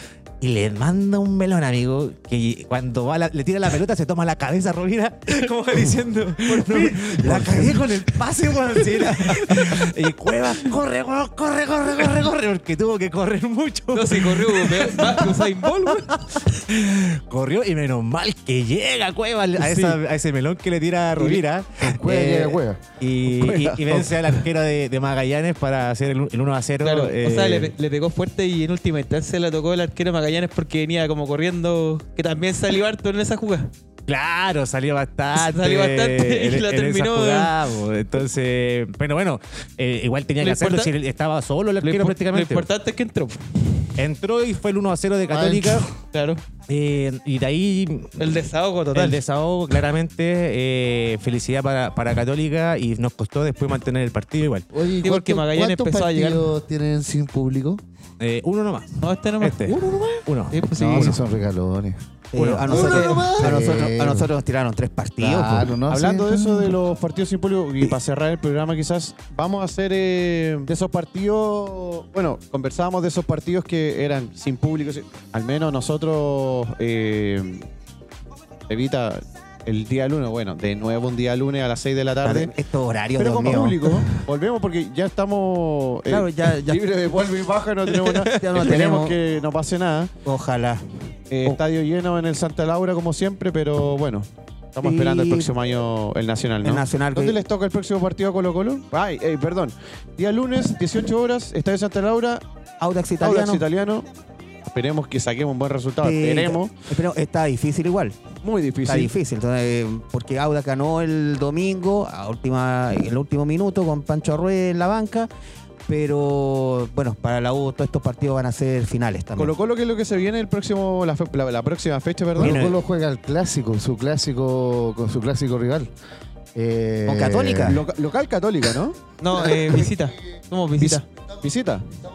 Y le manda un melón, amigo, que cuando va la- le tira la pelota se toma la cabeza a Rovira, como diciendo, por fin, la cagué con el pase, weón. sí, era- Y Cuevas, corre, weón, corre, corre, corre, corre, porque tuvo que correr mucho. No, se corrió me- más que Usain Bolt, güey. Corrió y menos mal que llega Cueva a, esa- a ese melón que le tira a Rovira. Eh, Cueva llega Cueva. Y, Con Cueva. y- y vence al arquero de, de Magallanes para hacer el, 1 a eh, 0. Claro, o sea, le, pe- le pegó fuerte y en última instancia la tocó el arquero Magallanes porque venía como corriendo, que también salió harto en esa jugada. Claro, salió bastante. Salió bastante y la esa terminó. jugada, po. Entonces, pero bueno, eh, igual tenía Lo que hacerlo importa- si él estaba solo el Lo, arquero impor- lo prácticamente. importante es que entró. Entró y fue el 1 a 0 de Católica. Claro. eh, y de ahí El desahogo total. El desahogo, claramente, eh, felicidad para, para Católica y nos costó después mantener el partido igual. Oye, Sí, porque ¿cuánto- Magallanes ¿cuántos empezó a llegar. partidos tienen sin público? Eh, uno nomás. No, este nomás. Este. Uno nomás. Uno. Sí, pues sí. No, si son regalones. Eh, a, nosotros, a, nosotros, a nosotros nos tiraron tres partidos. Claro, po. no, sí. Hablando de eso, de los partidos sin público, y para cerrar el programa quizás, vamos a hacer eh, de esos partidos, bueno, conversábamos de esos partidos que eran sin público, sí. al menos nosotros, eh, evita el día lunes, bueno, de nuevo un día lunes a las 6 de la tarde, Estos horarios, pero Dios con mío. público, volvemos porque ya estamos eh, Claro, ya- ya- libres de polvo y baja, no tenemos nada, Ya no esperemos tenemos. que no pase nada. Ojalá. Eh, Estadio lleno en el Santa Laura, como siempre, pero bueno. Estamos Sí. esperando el próximo año el Nacional, ¿no? El Nacional, ¿Dónde que- les toca el próximo partido a Colo Colo? Ay, ey, perdón. Día lunes, 18 horas, Estadio Santa Laura, Audax Italiano. Audax Italiano. Esperemos que saquemos un buen resultado. Sí, Esperemos. Pero está difícil igual. Muy Está difícil. difícil. Entonces, porque Audax ganó el domingo, a última, en el último minuto, con Pancho Arrué en la banca. Pero bueno, para la U todos estos partidos van a ser finales también. Colo Colo, que es lo que se viene el próximo, la, fe- la- la próxima fecha, perdón. Viene- Colo Colo juega el clásico, su clásico, con su clásico rival. Eh, Con Católica. Loca- local católica, ¿no? No, eh, visita. Somos visita. Visita.